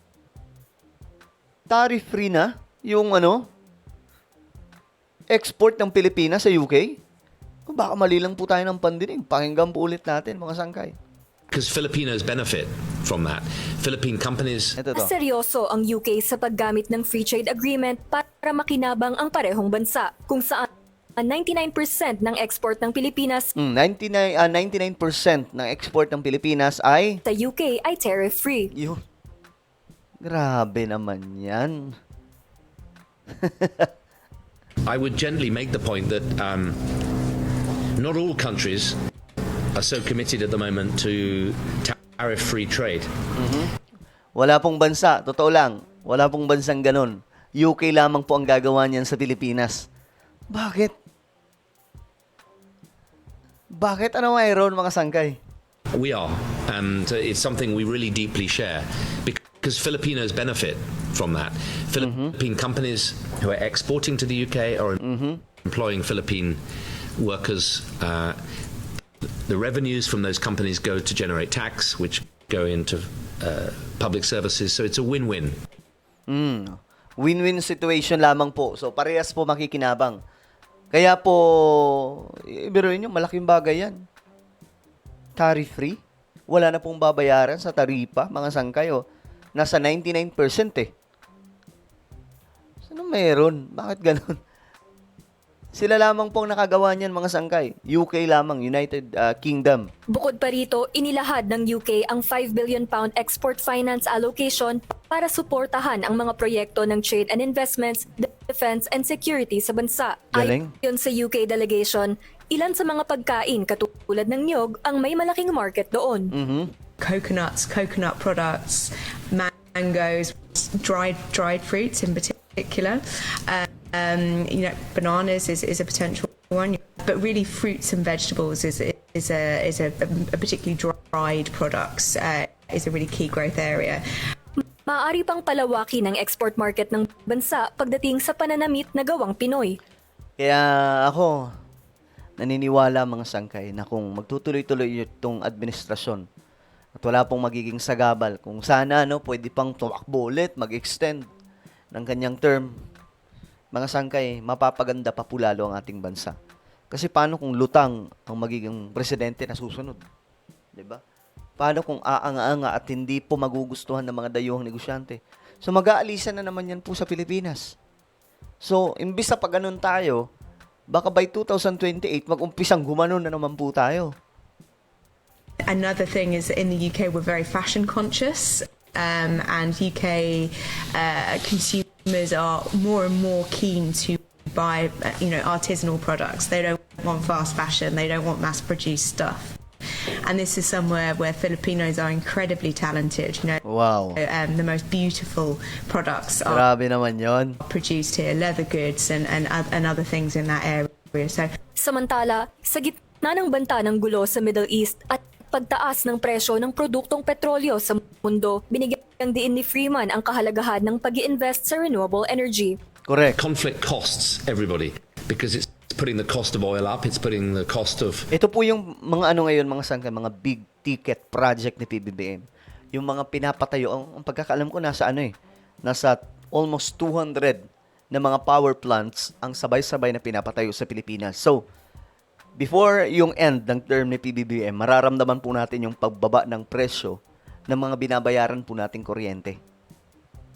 Tariff-free na yung ano? Export ng Pilipinas sa UK? O baka mali lang po tayo ng pandinig. Pakinggan po ulit natin, mga sangkay. Because Filipinos benefit from that. Philippine companies Ito to. Seryoso ang UK sa paggamit ng free trade agreement para makinabang ang parehong bansa, kung saan 99% ng export ng Pilipinas Mm, 99, ah, 99% ng export ng Pilipinas ay... sa UK ay tariff-free. Yun. Grabe naman yan. I would gently make the point that um, not all countries are so committed at the moment to tariff-free trade. Wala pong bansa, totoo lang, wala pong bansang ganun. UK lamang po ang gagawa niyan sa Pilipinas. Bakit? Bakit ano mayroon mga sangkay? We are, and uh, it's something we really deeply share. Because Filipinos benefit from that. Philippine companies who are exporting to the UK are employing Philippine workers. Uh, the revenues from those companies go to generate tax, which go into uh, public services. So it's a win-win. Mm. Win-win situation lamang po. So, parehas po makikinabang. Kaya po, ibiruin nyo, malaking bagay yan. Tariff-free. Wala na pong babayaran sa taripa, mga sangkayo. Nasa 99% eh. Sino meron? Bakit ganun? Sila lamang pong nakagawa niyan, mga sangkay. UK lamang, United uh, Kingdom. Bukod pa rito, inilahad ng UK ang 5 billion pound export finance allocation para suportahan ang mga proyekto ng trade and investments, defense and security sa bansa. Galing. Ayon sa UK delegation, ilan sa mga pagkain katulad ng niyog ang may malaking market doon. Mhm. coconuts, coconut products, mangoes, dried dried fruits in particular. Um, you know, bananas is, is a potential one, but really fruits and vegetables is is a is a, a particularly dried products uh, is a really key growth area. Maaari pang palawakin ang export market ng bansa pagdating sa pananamit na gawang Pinoy. Kaya ako, naniniwala mga sangkay na kung magtutuloy-tuloy itong administrasyon at wala pong magiging sagabal, kung sana no, pwede pang tumakbo ulit, mag-extend ng kanyang term, mga sangkay, mapapaganda pa po lalo ang ating bansa. Kasi paano kung lutang ang magiging presidente na susunod? 'Di ba? Paano kung aanga-anga at hindi po magugustuhan ng mga dayuhang negosyante? So mag-aalisan na naman yan po sa Pilipinas. So, imbis na pag tayo, baka by 2028, mag-umpisang gumanon na naman po tayo. Another thing is in the UK we're very fashion conscious, um, and UK uh, consumers are more and more keen to buy, uh, you know, artisanal products. They don't want fast fashion. They don't want mass-produced stuff. And this is somewhere where Filipinos are incredibly talented. You know, Wow. um, the most beautiful products are Grabe naman yon. produced here, leather goods and, and, oth- and other things in that area. So Samantala, sa gitna ng banta ng gulo sa Middle East at pagtaas ng presyo ng produktong petrolyo sa mundo, binigyang diin ni Freeman ang kahalagahan ng pag invest sa renewable energy. Correct. Conflict costs everybody because it's putting the cost of oil up, it's putting the cost of Ito po yung mga ano ngayon, mga sangkay, mga big ticket project ni PBBM. Yung mga pinapatayo, ang, ang pagkakaalam ko nasa ano eh, nasa almost 200 na mga power plants ang sabay-sabay na pinapatayo sa Pilipinas. So, before yung end ng term ni PBBM, mararamdaman po natin yung pagbaba ng presyo ng mga binabayaran po nating kuryente.